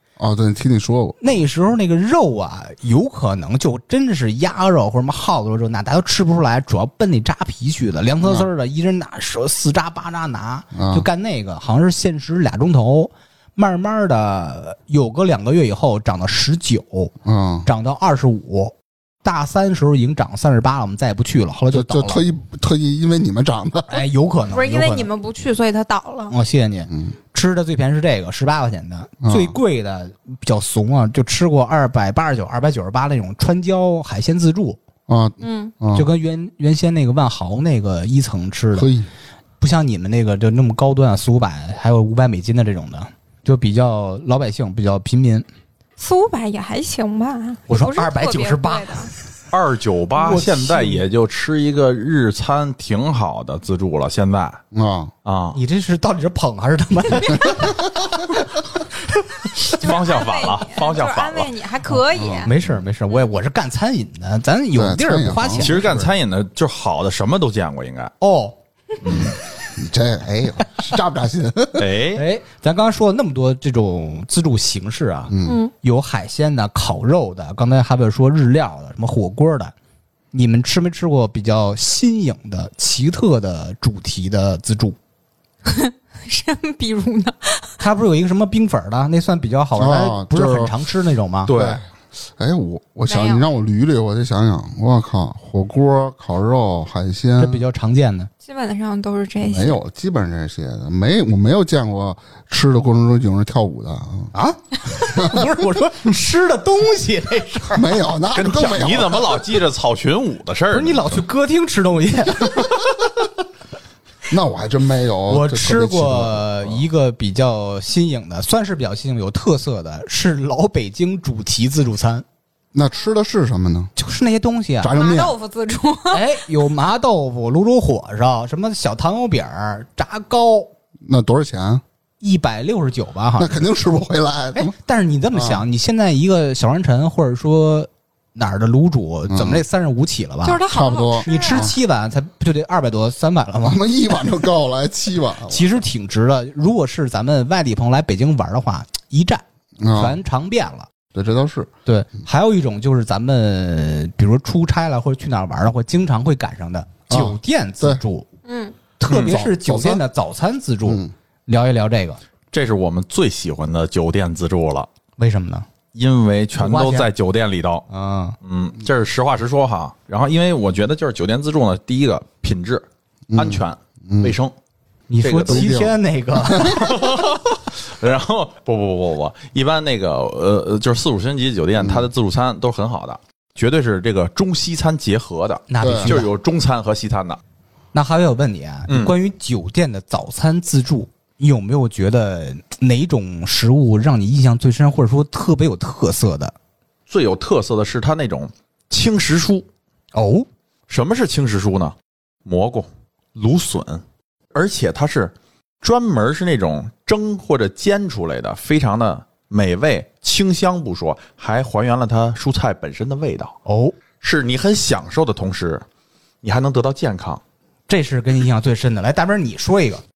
哦，对，听你说过，那时候那个肉啊，有可能就真是鸭肉或者什么耗子肉，那大家都吃不出来，主要奔那扎啤去的，凉丝丝儿的，一人拿手四扎八扎拿，嗯就干那个，好像是限时俩钟头。慢慢的，有个两个月以后涨到十九，嗯涨到二十五，大三时候已经涨三十八了，我们再也不去了，后来就倒就了。特意特意因为你们涨的，哎，有可能不是因为你。有可能们不去，所以它倒了。哦，谢谢你。嗯吃的最便宜是这个，十八块钱的，嗯最贵的比较怂啊，就吃过二百八十九、二百九十八那种川椒海鲜自助，啊嗯，啊，就跟原原先那个万豪那个一层吃的可，以不像你们那个就那么高端啊，四五百还有五百美金的这种的，就比较老百姓，比较平民。四五百也还行吧。我说不是特别贵298的二九八我现在也就吃一个日餐挺好的自助了，现在啊，啊，你这是到底是捧还是 他妈？方向反了安慰你，方向就是反安了慰。你还可以。 没事儿没事儿，我也我是干餐饮的，咱有对地儿餐饮不花行钱。其实干餐饮的就好的什么都见过，应该。哦，你这哎呦，扎不扎心？哎，哎，咱刚才说了那么多这种自助形式啊，嗯，有海鲜的、烤肉的，刚才还有说日料的、什么火锅的，你们吃没吃过比较新颖的、奇特的主题的自助？是比如呢？它不是有一个什么冰粉儿的，那算比较好玩，哦但是就不是是很常吃那种吗？对，哎，我我没想有你让我捋捋，我得想想，我靠，火锅、烤肉、海鲜这，比较常见的。基本上都是这些。没有，基本上这些的，没我没有见过吃的过程中有人跳舞的啊， 不是我说吃的东西 这事儿，没有，那跟就更没有。你怎么老记着草裙舞的事不儿是呢？你老去歌厅吃 东西。那我还真没有，我哦这特吃别奇怪哦过一个比较新颖的，算是比较新颖有特色的，是老北京主题自助餐，那吃的是什么呢？就是那些东西啊，炸酱麻面，豆腐自助，哎，有麻豆腐、卤煮火烧，什么小糖油饼儿、炸糕，那多少钱？一百六十九吧，好那嗯啊像。肯定吃不回 来。他哎妈，但是你这么想，你现在一个小软陈，或者说哪儿的卤煮，嗯怎么这三十五起了吧？就是它好差不多好你吃啊七碗才不就得二百多、三百了我吗？ 们一碗就够了，还七碗其实挺值的。如果是咱们外地朋友来北京玩的话，一站啊！全尝遍了。对，这倒是对，还有一种就是咱们比如说出差了或者去哪儿玩了，或者经常会赶上的酒店自助，嗯，特别是早酒店的早餐自助。嗯，聊一聊这个，这是我们最喜欢的酒店自助了，为什么呢？因为全不花都钱在酒店里头。啊，嗯，这是实话实说哈。然后，因为我觉得就是酒店自助呢，第一个品质、嗯嗯安全、卫生。你这说个不一七定天那个 然后不不不不不，一般那个呃呃就是四五星级酒店，它的自助餐都是很好的，绝对是这个中西餐结合的，那必须的就是有中餐和西餐的。那还有我问你啊，嗯关于酒店的早餐自助，你有没有觉得哪种食物让你印象最深，或者说特别有特色的？最有特色的是它那种轻食蔬。哦，什么是轻食蔬呢？蘑菇、芦笋，而且它是专门是那种蒸或者煎出来的，非常的美味清香不说，还还原了它蔬菜本身的味道，哦，是你很享受的同时，你还能得到健康。这是跟你印象最深的。来，大斌，你说一个。